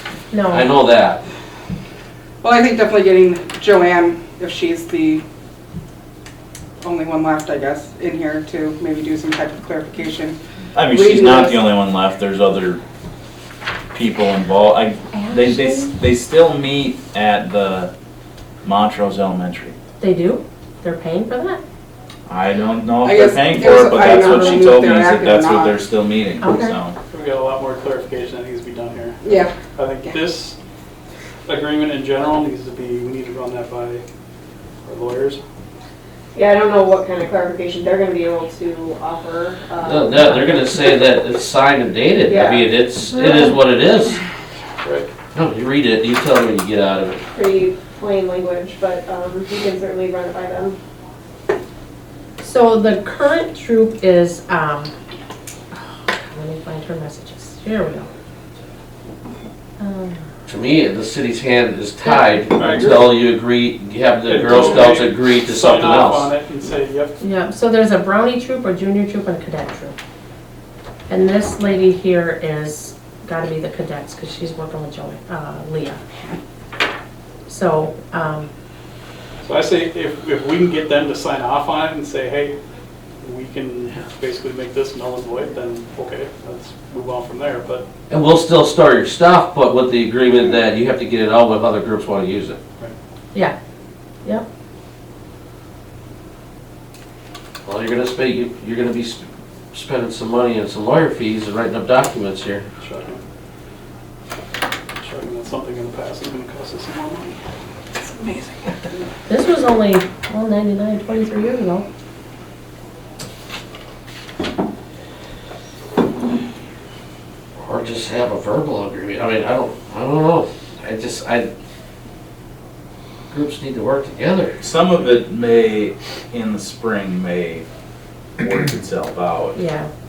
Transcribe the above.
No. I know that. Well, I think definitely getting Joanne, if she's the only one left, I guess, in here to maybe do some type of clarification. I mean, she's not the only one left, there's other people involved, I, they, they, s- they still meet at the Montrose Elementary. They do? They're paying for that? I don't know I if they're guess paying it was- for it, but I that's don't what know she if told me, they're is that active or that's what not. they're still meeting, Okay. so. We got a lot more clarification that needs to be done here. Yeah, I think this agreement in general needs to be, we need to run that by our lawyers. Yeah, I don't know what kind of clarification they're gonna be able to offer. um, No, no, They're gonna say that it's signed and dated. I Yeah. mean, it's, it is what it is. Right. No, you read it, you tell me when you get out of it. Pretty plain language, but um, you can certainly run it by them. So the current troop is, um, oh, let me find her messages. Here we go. Um, To me, the city's hand is tied I agree. until you agree, you have the Until Girl Scouts they agree to Sign something off on else. it and say, yep, Yeah, so there's a brownie troop, a junior troop, and a cadet troop. And this lady here is, gotta be the cadets, because she's working with Joey, uh, Leah. So, um, so I say, if, if we can get them to sign off on it and say, hey, we can basically make this null and void, then, okay, let's move on from there, but And we'll still store your stuff, but with the agreement that you have to get it out if other groups wanna use it. yeah, yep, Well, you're gonna spend, you, you're gonna be sp- spending some money and some lawyer fees and writing up documents here. shocking. Shocking that something in the past is gonna cost us some more money. this was only, well, ninety-nine, twenty-three years ago. Or just have a verbal agreement, I mean, I don't, I don't know, I just, I, groups need to work together. Some of it may, in the spring, may work itself out, Yeah,